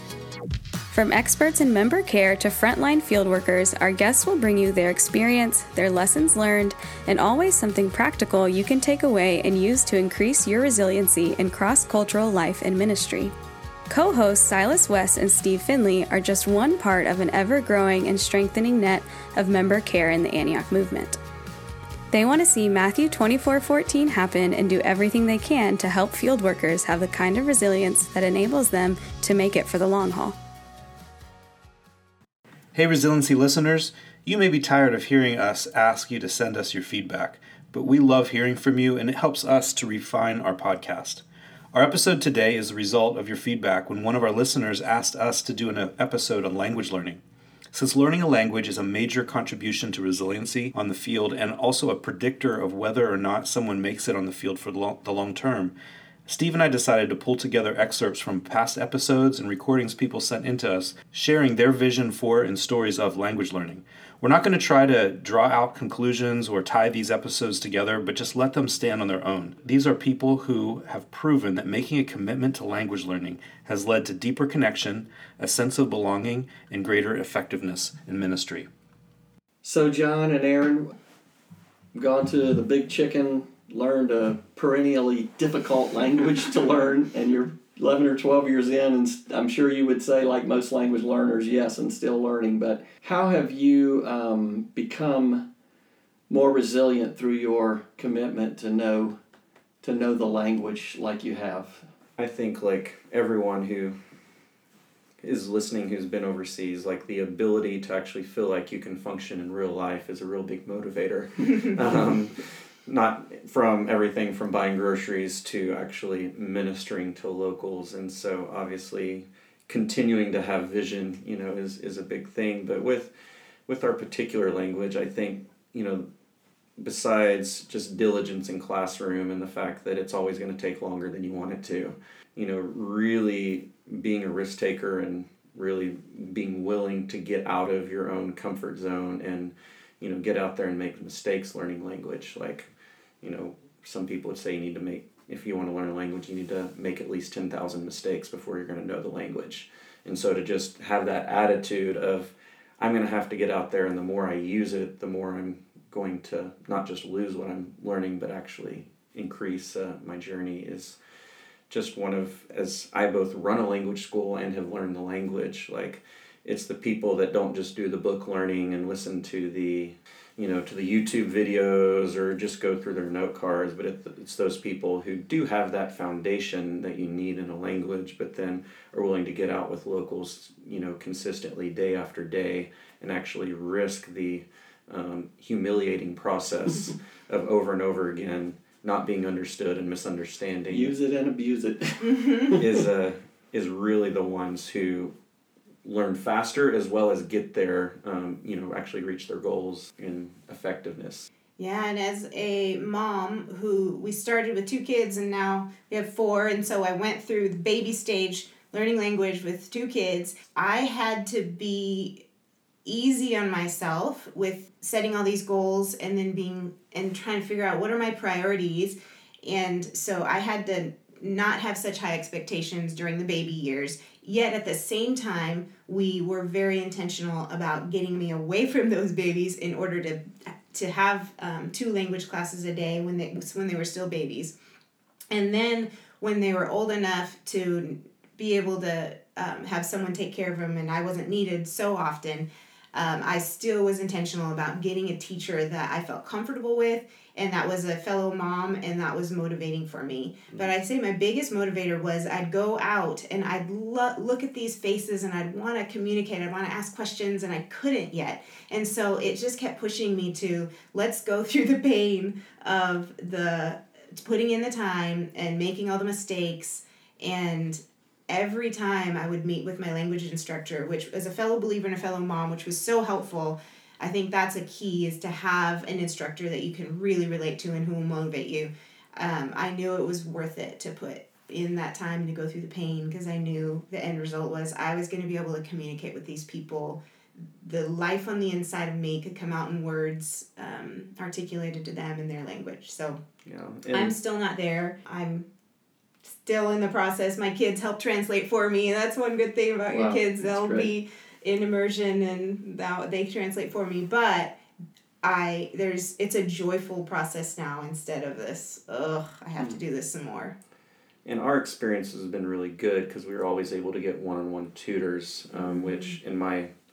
From experts in member care to frontline field workers, our guests will bring you their experience, their lessons learned, and always something practical you can take away and use to increase your resiliency in cross cultural life and ministry. Co hosts Silas West and Steve Finley are just one part of an ever growing and strengthening net of member care in the Antioch movement. They want to see Matthew 24:14 happen and do everything they can to help field workers have the kind of resilience that enables them to make it for the long haul. Hey resiliency listeners, you may be tired of hearing us ask you to send us your feedback, but we love hearing from you and it helps us to refine our podcast. Our episode today is the result of your feedback when one of our listeners asked us to do an episode on language learning. Since learning a language is a major contribution to resiliency on the field and also a predictor of whether or not someone makes it on the field for the long, term, Steve and I decided to pull together excerpts from past episodes and recordings people sent in to us, sharing their vision for and stories of language learning. We're not going to try to draw out conclusions or tie these episodes together, but just let them stand on their own. These are people who have proven that making a commitment to language learning has led to deeper connection, a sense of belonging, and greater effectiveness in ministry. So, John and Aaron, gone to the Big Chicken, learned a perennially difficult language to learn, and you're 11 or 12 years in, and I'm sure you would say, like most language learners, yes, and still learning. But how have you um, become more resilient through your commitment to know to know the language like you have? I think like everyone who is listening who's been overseas, like the ability to actually feel like you can function in real life is a real big motivator. um, not from everything from buying groceries to actually ministering to locals. And so obviously continuing to have vision you know is, is a big thing. But with with our particular language i think you know besides just diligence in classroom and the fact that it's always going to take longer than you want it to you know really being a risk taker and really being willing to get out of your own comfort zone and you know get out there and make mistakes learning language like you know, some people would say you need to make, if you want to learn a language, you need to make at least 10,000 mistakes before you're going to know the language. And so to just have that attitude of, I'm going to have to get out there, and the more I use it, the more I'm going to not just lose what I'm learning, but actually increase uh, my journey is just one of, as I both run a language school and have learned the language, like it's the people that don't just do the book learning and listen to the you know, to the YouTube videos or just go through their note cards, but it's those people who do have that foundation that you need in a language, but then are willing to get out with locals, you know, consistently day after day and actually risk the um, humiliating process of over and over again not being understood and misunderstanding. Use it and abuse it. is uh, is really the ones who learn faster as well as get there, um, you know, actually reach their goals in effectiveness. Yeah, and as a mom who we started with two kids and now we have four, and so I went through the baby stage learning language with two kids, I had to be easy on myself with setting all these goals and then being and trying to figure out what are my priorities. And so I had to not have such high expectations during the baby years Yet at the same time, we were very intentional about getting me away from those babies in order to to have um, two language classes a day when they when they were still babies, and then when they were old enough to be able to um, have someone take care of them, and I wasn't needed so often. Um, I still was intentional about getting a teacher that I felt comfortable with and that was a fellow mom and that was motivating for me. But i'd say my biggest motivator was i'd go out and i'd lo- look at these faces and i'd want to communicate i'd want to ask questions and i couldn't yet. And so it just kept pushing me to let's go through the pain of the putting in the time and making all the mistakes and every time i would meet with my language instructor which as a fellow believer and a fellow mom which was so helpful I think that's a key is to have an instructor that you can really relate to and who will motivate you. Um, I knew it was worth it to put in that time to go through the pain because I knew the end result was I was going to be able to communicate with these people the life on the inside of me could come out in words um, articulated to them in their language. So Yeah. I'm still not there. I'm still in the process. My kids help translate for me. That's one good thing about your kids. They'll great. be in immersion and that they translate for me. But I there's it's a joyful process now instead of this. Ugh, I have to do this some more. And our experience has been really good because we were always able to get one on one tutors, um, which in my